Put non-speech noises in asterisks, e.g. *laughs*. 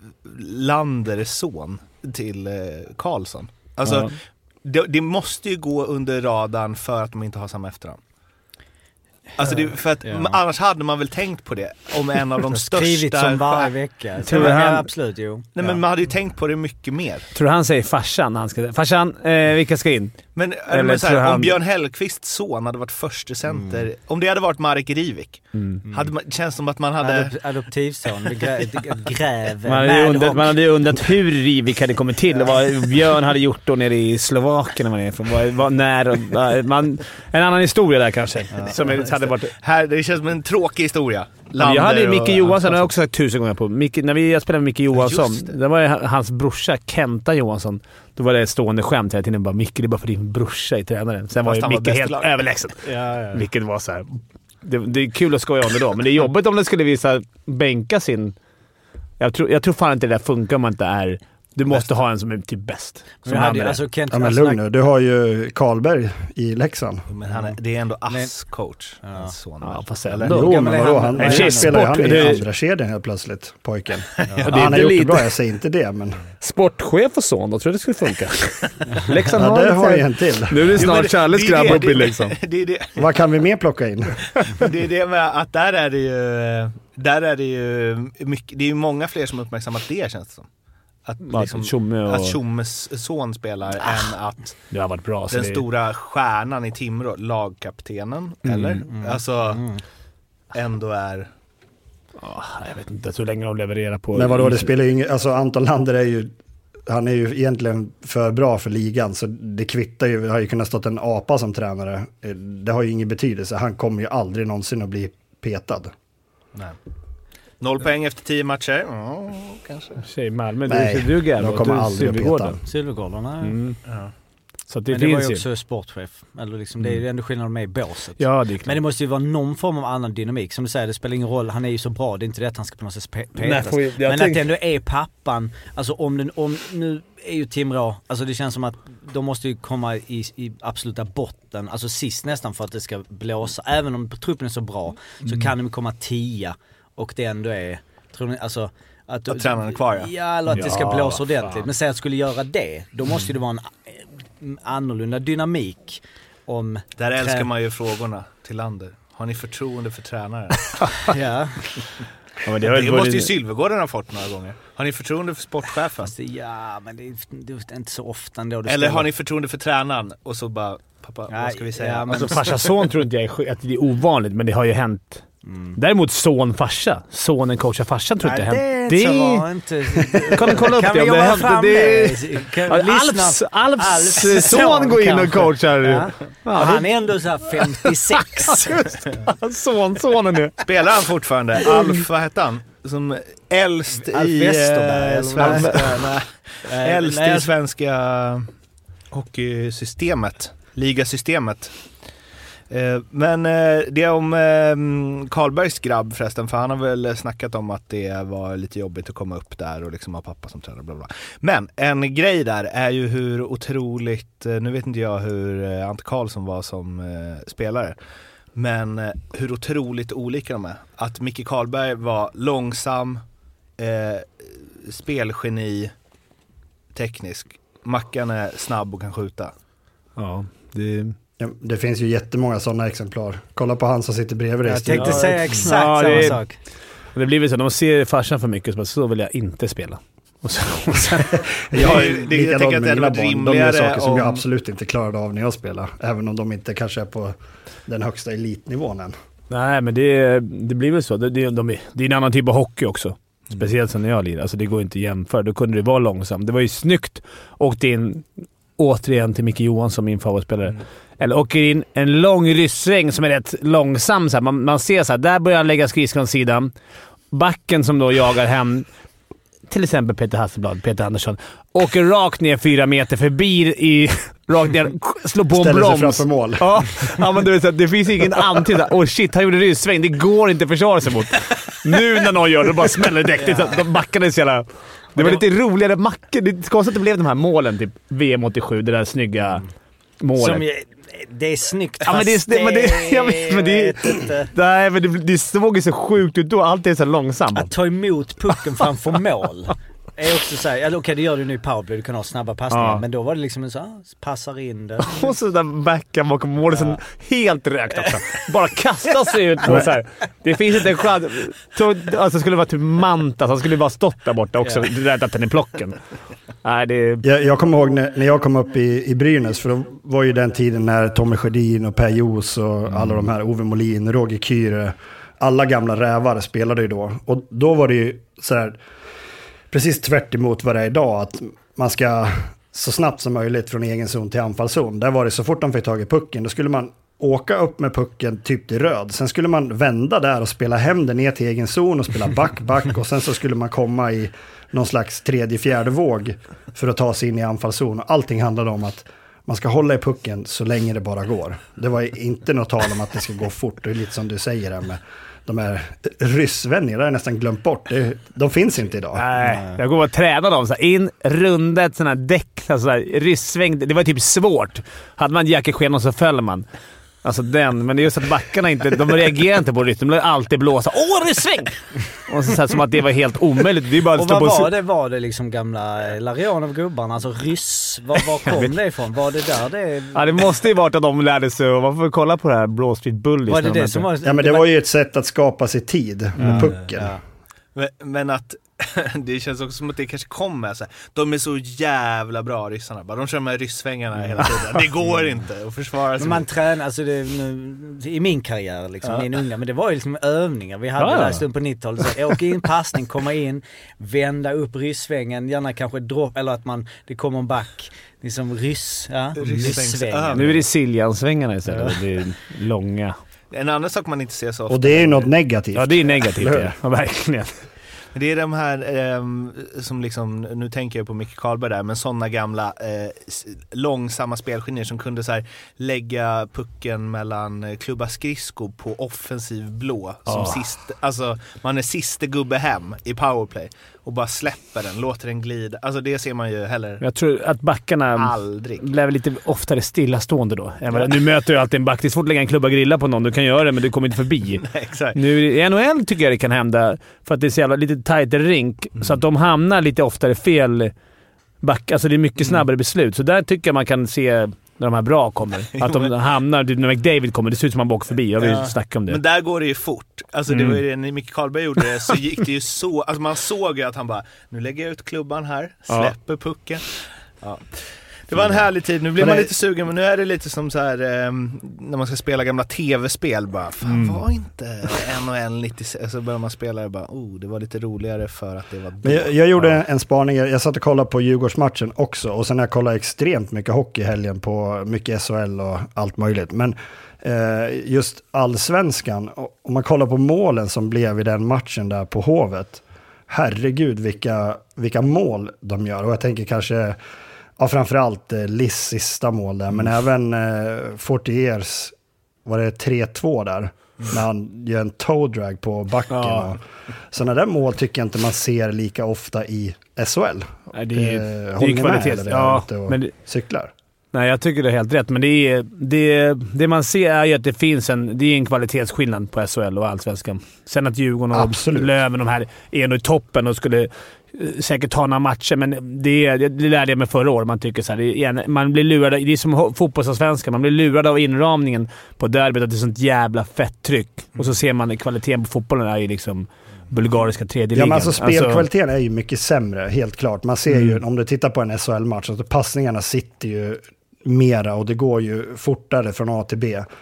Lander är son till eh, Karlsson. Alltså Ja. det, det måste ju gå under radarn för att de inte har samma efternamn. Alltså det, för att Ja. annars hade man väl tänkt på det om en av *laughs* de Skrivit största... som varje vecka. *laughs* Tror han- ja, absolut, jo. Nej men man hade ju tänkt på det mycket mer. Tror du han säger farsan när han ska... Farsan, eh, vilka ska in? Men, Eller men så här, han- om Björn Hellkvists son hade varit första center, om det hade varit Marek Rivik, Mm. hade man, känns som att man hade... Adop adoptivson, grä, gräv. Man hade, ju undrat, man hade ju undrat hur Rivik hade kommit till och vad Björn hade gjort då nere i Slovakien man är ifrån. Vad, när man, En annan historia där kanske. som är- hade varit... Här, det känns som en tråkig historia. Jag hade ju Lander Micke Johansson, det har jag också sagt tusen gånger på. Micke, när vi jag spelade med Micke Johansson, det. det. var ju hans brorsa Kenta Johansson. Då var det ett stående skämt hela tiden. Bara, Micke, det är bara för din brorsa i tränaren. Sen var Fast ju var Micke bäst i helt laget. överlägsen. Ja, ja. Vilket var så här. Det, det är kul att skoja om det då, men det är jobbigt om det skulle visa bänka sin... Jag tror, jag tror fan inte det där funkar om man inte är Du måste ha en som är typ bäst. Men Som han hade är. alltså Kent Ja men alltså, lugn nu, du har ju Karlberg i Leksand. Men han är, det är ändå Men- ASS-coach. Ja. son. Ja, fast ändå. Jo men är vadå, han? han, En han spelar ju han sport- i det- andra kedjan helt plötsligt, pojken. Ja, Ja, det är han har gjort det lite- bra, jag säger inte det men... Sportchef och son, då tror jag det skulle funka. *laughs* Leksand Ja har det lite- har jag en till. Nu är det men snart det- Charles det är grabb det- uppe i Leksand. Det är det, Vad kan vi mer plocka in? *laughs* det är det med att där är det ju, där är det ju mycket, det är ju många fler som uppmärksammat det känns det som. Att, liksom, Tjomme och... att Tjommes son spelar än att Det har varit bra. den det- stora stjärnan i Timrå, lagkaptenen, eller? Alltså, ändå är... Ja, jag vet inte så länge de levererar på... Men vadå, det spelar ju ingen... Alltså Anton Lander är ju... Han är ju egentligen för bra för ligan, så det kvittar ju. Det har ju kunnat stått en apa som tränare. Eh, Det har ju ingen betydelse. Han kommer ju aldrig någonsin att bli petad. Nej. Noll poäng efter tio matcher. Ja, kanske. Tjej Malmö, Nej, du, du de kommer du aldrig peta. Sylvegården, nej. Mm. Ja. Så det Men det var ju också sportchef. Eller liksom, det är ju ändå skillnad med i båset. Ja, det är klart. Men det måste ju vara någon form av annan dynamik. Som du säger, det spelar ingen roll. Han är ju så bra. Det är inte det att han ska på något sätt pe- Nej, petas. vi- jag Men tänk- att det ändå är pappan. Alltså om den, om, nu är ju Timrå, alltså det känns som att de måste ju komma i, i absoluta botten, alltså sist nästan för att det ska blåsa. Även om truppen är så bra så kan de komma tia och det ändå är, tror ni, alltså att, Att tränaren är kvar, ja. Ja, eller att det ska Ja, blåsa fan. ordentligt. Men säg att skulle göra det, då måste det vara en eh, annorlunda dynamik om... Där älskar man ju frågorna till Lander. Har ni förtroende för tränaren? *laughs* Ja. Ja, men det Det varit- måste ju Sylvegården ha fått några gånger. Har ni förtroende för sportchefen? Det, ja, men det är, det är inte så ofta ändå. Det Eller har ni förtroende för tränaren? Och så bara, pappa, vad Nej, ska vi säga? ja, men- Alltså farsas son tror inte jag är, att det är ovanligt, men det har ju hänt. Däremot son farsa. Sonen coachar farsan tror inte Nej, det det hänt. så var inte... *laughs* Kan du kolla upp kan det? vi om det hänt? fram det? det? Kan, Alfs, Alfs, Alfs son går in och coachar. Ja. Ja, han är ändå så här 56. *laughs* son, sonen nu. Spelar han fortfarande? Alf, vad hette han? Som äldst Alf i... Westerberg, eh, eller svenska, *laughs* äldst i jag- svenska hockeysystemet. Ligasystemet. Eh, men eh, det om ehm, Karlbergs grabb förresten, för han har väl snackat om att det var lite jobbigt att komma upp där och liksom ha pappa som tränare. Bla bla. Men en grej där är ju hur otroligt, eh, nu vet inte jag hur Ante Karlsson var som spelare, men hur otroligt olika de är. Att Micke Karlberg var långsam, eh, spelgeni, teknisk. Mackan är snabb och kan skjuta. Ja, det... Ja, Det finns ju jättemånga sådana exemplar. Kolla på han som sitter bredvid dig. Jag tänkte säga exakt ja, samma det sak. Det blir väl så, de ser farsan för mycket så bara, så vill jag inte spela. Och så, *laughs* och sen, *laughs* Jag, Det jag tänker att det hade varit barn. De gör rimligare saker som jag om... absolut inte klarade av när jag spelade. Även om de inte kanske är på den högsta elitnivån än. nej, men det, det blir väl så. Det, det, de, är- det är en annan typ av hockey också. Speciellt som när jag lirade. Alltså det går inte att jämföra. Då kunde det vara långsamt. Det var ju snyggt. Åkte in, återigen till Micke Johansson, min favoritspelare. Eller åker in en lång ryssväng som är rätt långsam. Så här. Man, man ser så här, där börjar han lägga skridskon sidan. Backen som då jagar hem, till exempel Peter Hasselblad, Peter Andersson, åker rakt ner fyra meter förbi i... *laughs* Rakt ner, slår på en Ställer sig broms. framför mål. Ja, ja men du vet, det finns ingen antydan. Åh oh shit, han gjorde ryssväng. Det går inte att försvara sig mot. Nu när någon gör det, då bara smäller det direkt. Ja. De backarna är så jävla... Det var lite roligare mackor. Det är konstigt att det blev de här målen, typ VM 87, det där snygga målet. Som, det är snyggt Ja, men det är- men det- *laughs* jag vet, men det inte. Nej, men det, det såg ju så sjukt ut då. Allt är så långsamt. Att ta emot pucken framför *laughs* mål är också såhär, ja, okej det gör du nu i powerplay, du kan ha snabba passningar. Ja. Men då var det liksom en så här, passar in det. *laughs* Och så där backa bakom målet, sen helt rökt också. Bara kasta sig ut *laughs* så här. Det finns inte en chans. Så, alltså skulle det vara typ Mantas, han skulle bara stått där borta också. Räddat den i plocken. Nej, det... Jag, jag kommer ihåg när, när jag kom upp i, i Brynäs, för då var ju den tiden när Tommy Sjödin och Per Jos och alla de här, Ove Molin, Roger Kyre, alla gamla rävar spelade ju då. Och då var det ju sådär, precis tvärt emot vad det är idag, att man ska så snabbt som möjligt från egen zon till anfallszon. Där var det så fort de fick tag i pucken, då skulle man åka upp med pucken typ till röd. Sen skulle man vända där och spela hem den ner till egen zon och spela back, back och sen så skulle man komma i någon slags tredje, fjärde våg för att ta sig in i anfallszon. Och allting handlade om att Man ska hålla i pucken så länge det bara går. Det var inte något tal om att det ska gå fort. Det är lite som du säger här med de här ryssvännerna, det har jag nästan glömt bort. Det, de finns inte idag. Nej, jag går och tränar dem. Så här, in, runda ett sånt här däck, alltså så här, ryssväng. Det var typ svårt. Hade man jackeskenan så föll man. Alltså den, men det är just att backarna inte... De reagerar inte på rytm. De alltid blåsa “Åh, ryssväng!” Och så, så här, Som att det var helt omöjligt. Det är bara att Och stå vad på... var det? Var det liksom gamla eh, Larionov-gubbarna? Alltså ryss? Var, var kom det ifrån? Var det där det... Ja, det måste ju varit att de lärde sig Man får kolla på det här Blå Street Bullies. Var det det som var... Ja, men det var ju ett sätt att skapa sig tid med pucken. Ja. Men, men att *laughs* det känns också som att det kanske kommer så här. De är så jävla bra ryssarna. Bara de kör med ryssvängarna hela tiden. Det *laughs* går inte att försvara sig. Men man tränar, alltså det, nu, i min karriär liksom, min unga, men det var ju liksom övningar. Vi hade Ja, ja. där stund på 90-talet. Så Åka in, passning, komma in, vända upp ryssvängen, gärna kanske dropp, eller att man, det kommer en back. Liksom ryss, ja, ryssvängen. Nu är det Siljansvängarna istället. Det är långa. En annan sak man inte ser så ofta. Och det är ju något negativt. Ja, det är negativt det. Ja, verkligen. Det är de här ehm, som liksom, nu tänker jag på Micke Karlberg där, men sådana gamla eh, långsamma spelgenier som kunde så här, lägga pucken mellan eh, klubba skridsko på offensiv blå. Som Ja. sist, alltså man är siste gubbe hem i powerplay och bara släpper den, låter den glida. Alltså det ser man ju heller Jag tror att backarna aldrig. blev lite oftare stillastående då. Nu möter du alltid en back. Det är svårt att lägga en klubba grilla på någon. Du kan göra det, men du kommer inte förbi. *laughs* Exakt. Nu i NHL tycker jag det kan hända, för att det är så jävla lite tajtare rink, så att de hamnar lite oftare fel back. Alltså det är mycket snabbare beslut. Så där tycker jag man kan se när de här bra kommer. *laughs* Att de hamnar... typ När McDavid kommer, det ser ut som att man bara åker förbi. Jag vill Ja. snacka om det. Men där går det ju fort. Alltså det Mm. var ju det, när Micke Karlberg gjorde det så gick det ju så, *laughs* alltså man såg ju att han bara, nu lägger jag ut klubban här, Ja. släpper pucken. Ja. Det var en härlig tid, nu blir man det- lite sugen men nu är det lite som så här ehm, när man ska spela gamla tv-spel bara, fan Mm. var inte NHL 96, så börjar man spela och bara, oh det var lite roligare för att det var då. Jag, jag gjorde en spaning, jag satt och kollade på Djurgårdsmatchen också och sen har jag kollat extremt mycket hockey i helgen på mycket SHL och allt möjligt. Men eh, just allsvenskan, och- om man kollar på målen som blev i den matchen där på Hovet, herregud vilka, vilka mål de gör. Och jag tänker kanske, ja framförallt eh, Liss sista mål där, men även eh, Fortiers, var det 3-2 där? När han gör en toe drag på backen. Ja. Sådana där mål tycker jag inte man ser lika ofta i SHL. Nej, det är, Eh, det är med, kvalitet. är Ja, men det, cyklar. nej, jag tycker det är helt rätt. Men det, är, det, det man ser är ju att det finns en, det är en kvalitetsskillnad på SHL och Allsvenskan. Sen att Djurgården och Absolut. Löven de här är nog i toppen och skulle säkert ta några matcher, men det, det lärde jag mig förra året. Man tycker så här, man blir lurad. Det är som fotbollsallsvenskan. Man blir lurad av inramningen på derbyt, att det är sånt jävla fett tryck. Och så ser man kvaliteten på fotbollen är ju liksom bulgariska tredje Ja, ligan. men alltså spelkvaliteten är ju mycket sämre, helt klart. Man ser ju, om du tittar på en SHL-match, alltså passningarna sitter ju mera och det går ju fortare från A till B.